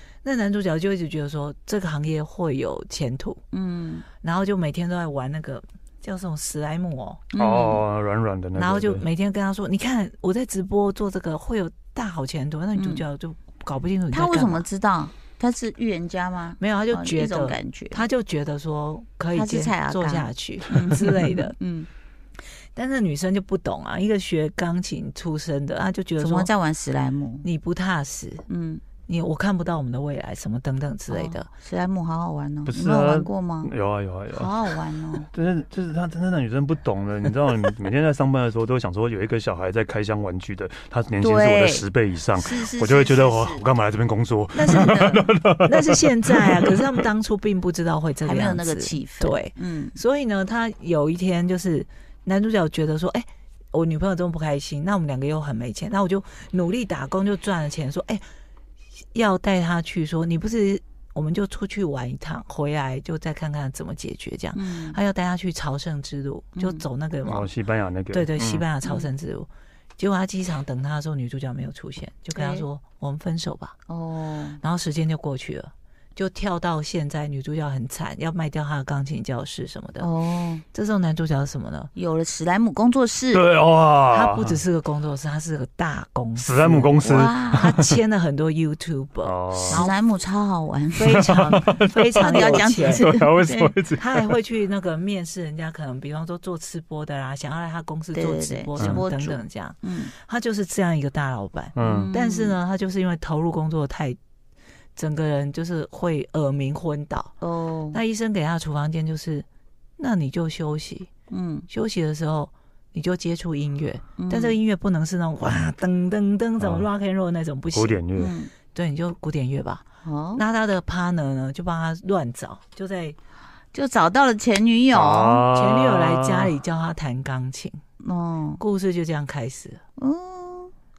那男主角就一直觉得说这个行业会有前途，嗯然后就每天都在玩那个叫什么史莱姆哦，嗯，哦，软软的那个，然后就对每天跟他说：“你看我在直播做这个会有大好前途。”那女主角就搞不清楚你在他为什干嘛么知道？他是预言家吗？没有，他就哦觉一种得感觉，他就觉得说可以他是啊接蔡阿做嘎下去嗯 之类的，嗯，但是女生就不懂啊，一个学钢琴出身的，她就觉得怎说么在玩史莱姆？你不踏实，嗯你我看不到我们的未来什么等等之类的。哦史莱姆好好玩哦，不是你啊们有玩过吗？有啊有啊有啊好，好玩哦，但是就是他真的那女生不懂的，你知道，你 每天在上班的时候都想说有一个小孩在开箱玩具的，他年薪是我的对十倍以上，是是，我就会是觉得我是我干嘛来这边工作？那真是 的 那是现在啊，可是他们当初并不知道会这哦还个没有样那个子气氛，对，嗯所以呢，他有一天就是男主角觉得说，哎、我女朋友这么不开心，那我们两个又很没钱，那我就努力打工就赚了钱，说，哎、要带她去说，你不是我们就出去玩一趟，回来就再看看怎么解决这样。嗯，他要带她去朝圣之路，就走那个嘛，哦，西班牙那个，对对，嗯西班牙朝圣之路。结果他机场等她的时候，女主角没有出现，就跟他说：“我们分手吧。哦”，然后时间就过去了，就跳到现在，女主角很惨，要卖掉她的钢琴教室什么的。哦，这时候男主角是什么呢？有了史莱姆工作室，对哇，他不只是个工作室，他是个大公司，史莱姆公司哇，他签了很多 YouTuber，哦，史莱姆超好玩，非 常非到常底要有讲几钱。次？对啊， 为什么一直他还会去那个面试人家，可能比方说做吃播的啊啦，想要来他公司对做对直对播直什么播等主等这样。嗯，他就是这样一个大老板，嗯但是，呢，他就是因为投入工作太，整个人就是会耳鸣昏倒。哦，那医生给他的处方间就是，那你就休息，嗯，休息的时候你就接触音乐，嗯但这个音乐不能是那种哇噔噔噔怎么哦 rock and roll 那种不行，古典乐？嗯，对，你就古典乐吧。哦，那他的 partner 呢，就帮他乱找，就在就找到了前女友，啊前女友来家里教他弹钢琴，哦，故事就这样开始了。啊哦，